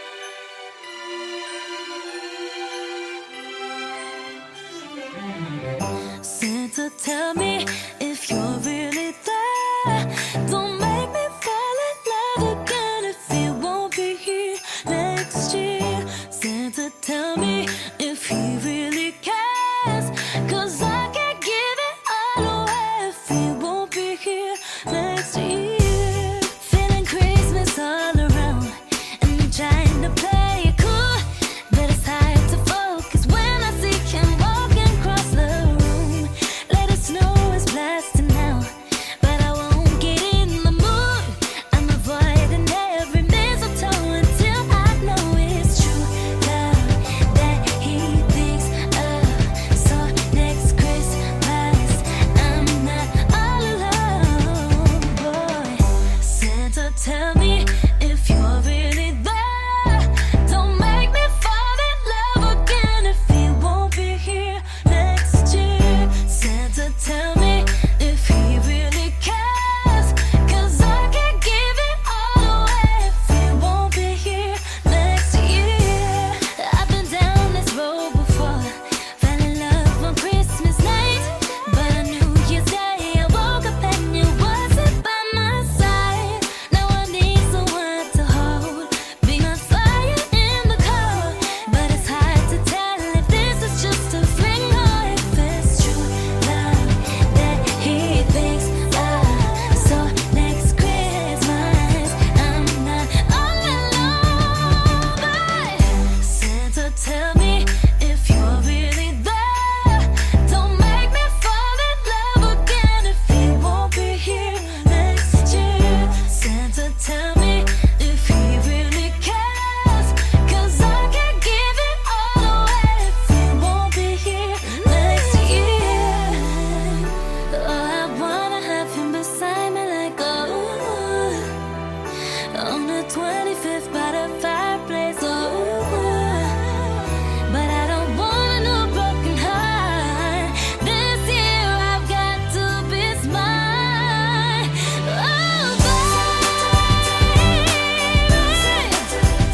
Santa, tell me if you're really there. Don't make me fall in love again if you won't be here next year. Santa, tell me if he really cares. Cause I can't give it all away if he won't be here next year. Feeling Christmas all around. And I'm trying to play it cool. But it's hard to focus when I see him walking across the room. Let it snow is blasting now. But I won't get in the mood. I'm avoiding every mistletoe until I know it's true. Love that he thinks of. So next Christmas, I'm not all alone, boy. Santa, tell me if you're really there. Don't make me fall in love again if he won't be here next year. Santa, tell me if he really cares. Cause I can't give it all away if he won't be here next year. I've been down this road before. Fell in love on Christmas night. But on New Year's Day, I woke up and you wasn't by my side. Now I need someone to hold. Be my fire in the cold. But it's hard to tell if this is just a fling or if it's true love that he thinks of. So next Christmas, I'm not all alone. But Santa, tell me if you're really there. Don't make me fall in love again if he won't be here next year. Santa, tell me if he really cares. Cause I can't give it all away if he won't be here next year. Oh, I wanna have him beside me like oh. On the 25th by the fireplace, oh. But I don't want a new broken heart. This year I've got to be smart. Oh, baby.